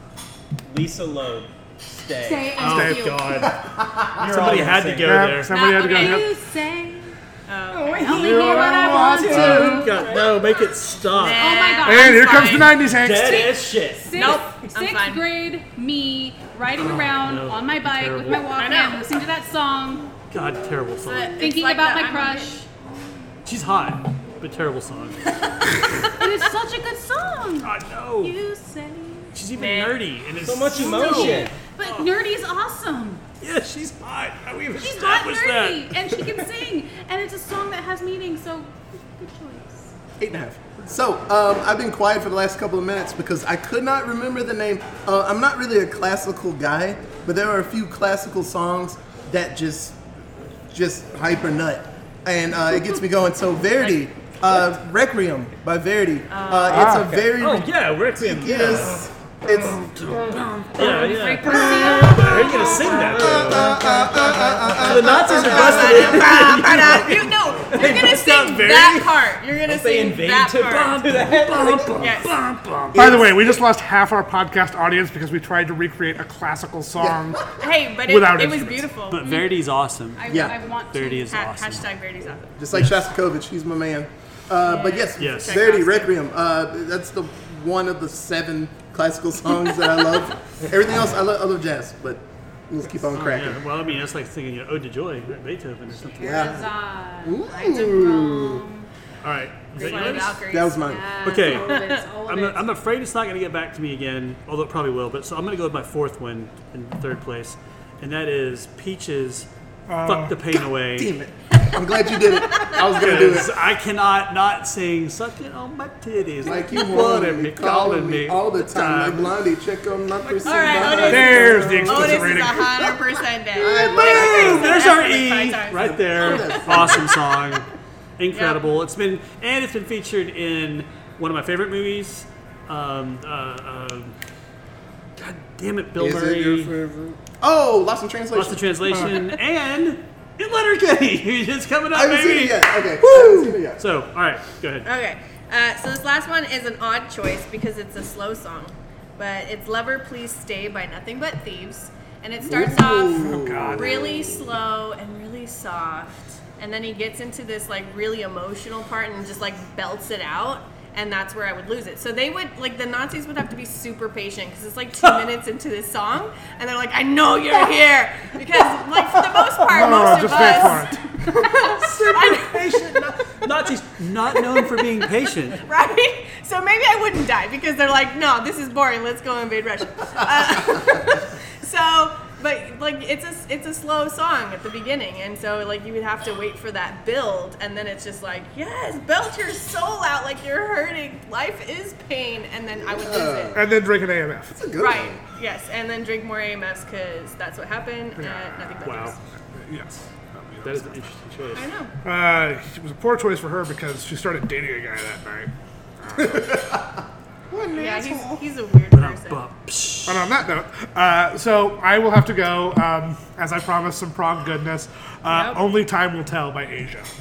Lisa Loeb. Stay. Say I Oh, do. God. You're Somebody all had to insane. go Yeah, there. somebody had to go. Not Yep. You say Oh, okay. only hear what I want to. Oh God, no, make it stop. my God! And here comes the fine. 90s angst. Dead as shit. Sixth, Nope, I'm sixth fine. grade me riding around Oh, no, on my bike with my terrible. I know. Walkman, listening to that song, God, terrible song. It's thinking like about the my I'm crush. She's hot, but terrible song. It is such a good song. God, no. You say, She's even Man. nerdy. And it's So much emotion. but nerdy's awesome. Yeah, she's hot. How do we even She's hot establish Oh. that? nerdy, and she can sing, and it's a song that has meaning. So good choice. Eight and a half. So, um, I've been quiet for the last couple of minutes because I could not remember the name. Uh, I'm not really a classical guy, but there are a few classical songs that just, just hyper nut, and uh, it gets me going. So Verdi, uh, Requiem by Verdi. Uh, it's a very Oh, yeah, Requiem. Yeah, yes, it's yeah. yeah. Frank Garcia. How are you going to sing that? though? the Nazis are Ba-da, busted in. ba-da, ba-da. you know, You're gonna bust out sing very- that part. You're gonna They sing invade that to part. to that. Yes. By the way, we just lost half our podcast audience because we tried to recreate a classical song. Hey, but Without it, it was instruments. beautiful. But Verdi's awesome. I, Yeah. I want to. Verdi is Ha- awesome. Hashtag Verdi's up. Just like Shostakovich, he's my man. Uh, but yes, Yes. Verdi Requiem. Uh, that's the one of the seven classical songs that I love. Everything else, I love, I love jazz, but let's keep on cracking. Yeah, well, I mean, that's like singing you know, Ode to Joy, right? Beethoven or something. Yeah. uh, Ooh. All right. Is that One of yours? Valkyrie's. That was mine. Okay. All of I'm, it. I'm afraid it's not going to get back to me again, although it probably will. But so I'm going to go with my fourth one in third place, and that is Peaches. Oh. Fuck the pain away. Damn it. I'm glad you did it. I was going to do Because it. I cannot not sing "Sucking on My Titties." Like you Blood wanted in me, calling me all the time. Like Blondie, check on my percent. All right, Otis. There's the Otis explicit is rating. a hundred percent I dead. Boom! There's our E Five times. right there. Awesome song, incredible. It's been and it's been featured in one of my favorite movies. Um, uh, uh, God damn it, Bill Is Murray. it your favorite? Oh, Lost in Translation. Lost the translation and in Letterkenny, who's just coming up, I haven't baby. seen it yet. Okay. I haven't seen it yet. So, all right, go ahead. Okay. Uh, so this last one is an odd choice because it's a slow song, but it's "Lover Please Stay" by Nothing But Thieves, and it starts Ooh. Oh, off really slow and really soft, and then he gets into this like really emotional part and just like belts it out. And that's where I would lose it. So they would like the Nazis would have to be super patient because it's like two minutes into this song, and they're like, "I know you're here," because like for the most part, No, no, most of no, Oh, just us. that part. Nazis not known for being patient. right? So maybe I wouldn't die because they're like, no, this is boring. Let's go invade Russia. Uh, so, but like it's a it's a slow song at the beginning, and so like you would have to wait for that build, and then it's just like, yes, belt your soul out like you're hurting. Life is pain, and then I would lose it. And then drink an AMF. Good Right. Yes, and then drink more AMFs because that's what happened. Uh, nothing but Wow, this. Yes. that is an interesting choice. I know. Uh, it was a poor choice for her because she started dating a guy that night. Yeah, he's, he's a weird person. But, psh, And on that note, uh, so I will have to go, um, as I promised, some prog goodness. Uh, Yep. Only Time Will Tell by Asia.